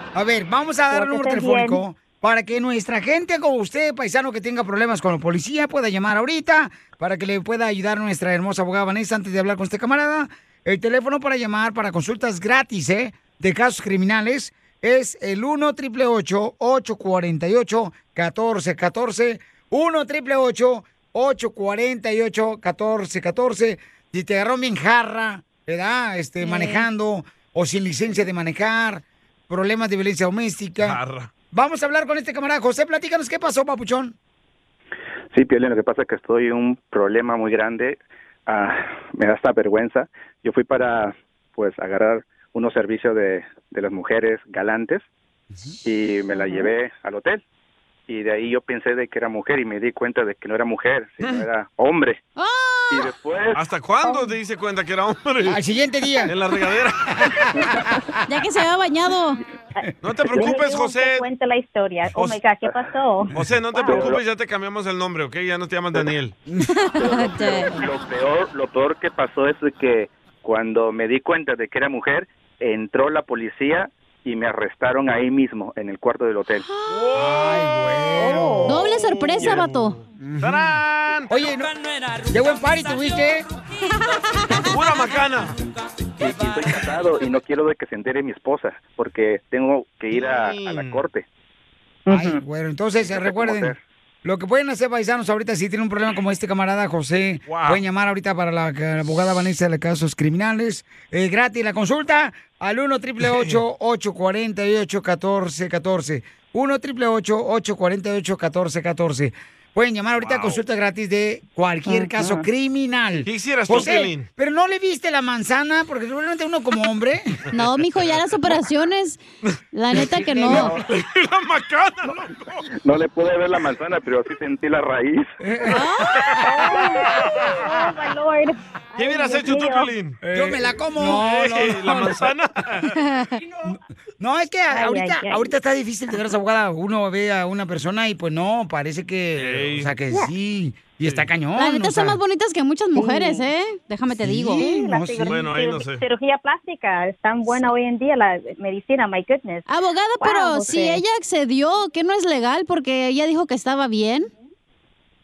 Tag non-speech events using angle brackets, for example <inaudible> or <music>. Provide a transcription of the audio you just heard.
A ver, vamos a dar el Porque número estoy bien. telefónico para que nuestra gente como usted, paisano que tenga problemas con la policía, pueda llamar ahorita para que le pueda ayudar nuestra hermosa abogada Vanessa antes de hablar con este camarada. El teléfono para llamar para consultas gratis, ¿eh? De casos criminales es el 1 888 848 1414 1 888 848 1414 Si te agarró bien jarra, ¿verdad? Este, Eh. manejando o sin licencia de manejar, problemas de violencia doméstica. Vamos a hablar con este camarada. José, platícanos qué pasó, papuchón. Sí, Piolín, lo que pasa es que estoy en un problema muy grande. Ah, me da esta vergüenza. Yo fui para, pues, agarrar unos servicios de, de las mujeres galantes y me la llevé al hotel. Y de ahí yo pensé de que era mujer y me di cuenta de que no era mujer, Mm. sino era hombre. ¡Ah! Y después... ¿Hasta cuándo te diste cuenta que era hombre? Al siguiente día. En la regadera. <laughs> Ya que se había bañado. No te preocupes, José. Cuenta la historia. Oh my God, ¿qué pasó? José, no te preocupes, ya te cambiamos el nombre, ¿ok? Ya no te llamas Daniel. Lo peor, lo peor que pasó es de que cuando me di cuenta de que era mujer, entró la policía y me arrestaron ahí mismo, en el cuarto del hotel. Oh, Doble sorpresa, vato. Oye, no, de buen party tuviste. Pura macana. Y estoy casado y no quiero de que se entere mi esposa, porque tengo que ir a, a la corte. Ay, bueno, entonces No sé cómo recuerden. hacer. Lo que pueden hacer paisanos ahorita, si tienen un problema como este camarada José, pueden llamar ahorita para la, la abogada Vanessa de casos criminales. Eh, gratis la consulta al 1 <laughs> 888 848 1414 1 888 848 1414 Pueden llamar ahorita a consulta gratis de cualquier Ajá. caso criminal. ¿Qué hicieras tú, José, Piolín? pero no le viste la manzana, porque seguramente uno como hombre. <laughs> No, mijo, ya las operaciones. La neta que no. No le pude ver la manzana, pero sí sentí la raíz. Oh, my Lord. ¿Qué hubieras Dios hecho tú, mío. Piolín? Yo me la como. Eh, No, no, no. ¿La manzana? No, es que Ay, ahorita, ay, ay. ahorita está difícil de ver esa abogada. Uno ve a una persona y pues no, parece que, o sea, que sí. Y está cañón. La neta o sea. son más bonitas que muchas mujeres, ¿eh? Déjame te digo. Sí, la cirugía- Cirugía plástica es tan buena hoy en día, la medicina, my goodness. Abogada, Wow, pero José. si ella accedió, que no es legal porque ella dijo que estaba bien.